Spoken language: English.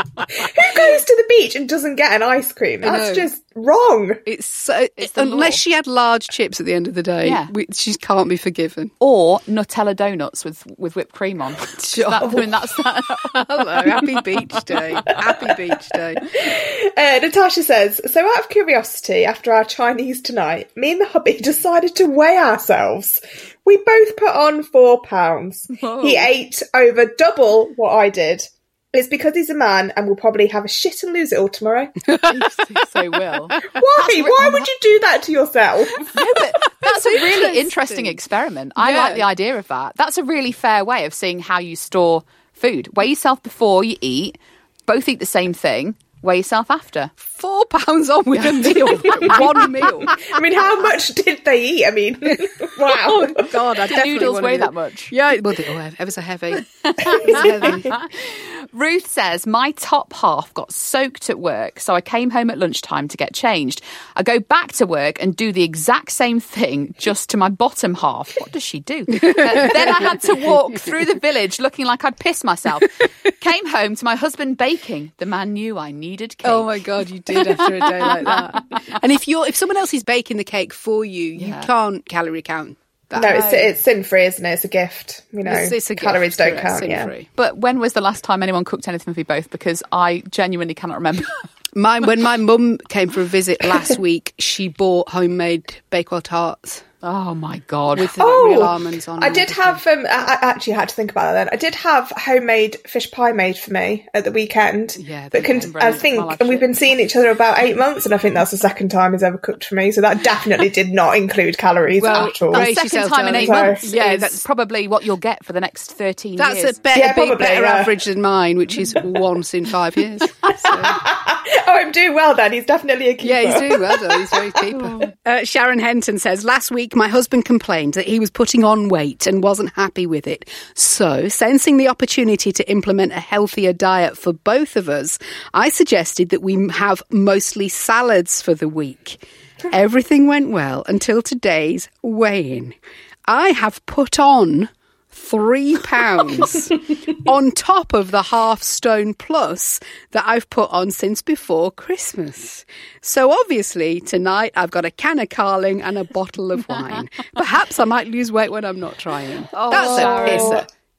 goes to the beach and doesn't get an ice cream? know. That's just wrong. It's so, the law. unless she had large chips at the end of the day, Yeah. we, she can't be forgiven. Or Nutella donuts with, with whipped cream on. That- I mean, that's that. Hello, happy beach day. Happy beach day. Uh, Natasha says, so out of curiosity, after our Chinese tonight, me and the hubby decided to weigh ourselves. We both put on four pounds. He ate over double what I did. It's because he's a man and will probably have a shit and lose it all tomorrow. so will. Why? Why would you do that to yourself? That's a really interesting experiment. I Yeah. like the idea of that. That's a really fair way of seeing how you store food. Weigh yourself before you eat, both eat the same thing, weigh yourself after. Four pounds on with a meal. One meal. I mean, how much did they eat? I mean, wow. Oh, God, I definitely noodles wanna weigh do that much? Yeah, well, they, oh, ever so heavy. Ever so heavy. Ruth says, My top half got soaked at work, so I came home at lunchtime to get changed. I go back to work and do the exact same thing, just to my bottom half. What does she do? Uh, then I had to walk through the village looking like I'd piss myself. Came home to my husband baking. The man knew I needed cake. Oh my god, you did after a day like that. And if you're if someone else is baking the cake for you, you can't calorie count. That. No, it's it's sin free, isn't it? It's a gift. You know, It's- it's a calories gift, don't correct, count. Yeah. sin-free. But when was the last time anyone cooked anything for you both? Because I genuinely cannot remember. My when my mum came for a visit last week, she bought homemade Bakewell tarts oh my god. with like, real almonds on. Oh, I and did have. Um, I, I actually had to think about that. Then I did have homemade fish pie made for me at the weekend. Yeah, but they can, can I bring think, smell like and we've shit. been seeing each other about eight months, and I think that's the second time he's ever cooked for me. So that definitely did not include calories at all. Grace, The second yourself, time in darling. eight Sorry. months. Yeah, Yeah, that's- that's probably what you'll get for the next thirteen That's years. a better, Yeah, big, probably, better yeah. average than mine, which is once in five years. So, Oh, I'm doing well then. He's definitely a keeper. yeah, he's doing well. Though. He's very keeper. Uh, Sharon Henton says last week my husband complained that he was putting on weight and wasn't happy with it. So, sensing the opportunity to implement a healthier diet for both of us, I suggested that we have mostly salads for the week. Everything went well until today's weigh-in. I have put on three pounds on top of the half stone plus that I've put on since before Christmas. So obviously tonight I've got a can of Carling and a bottle of wine. Perhaps I might lose weight when I'm not trying. Oh, That's a pisser.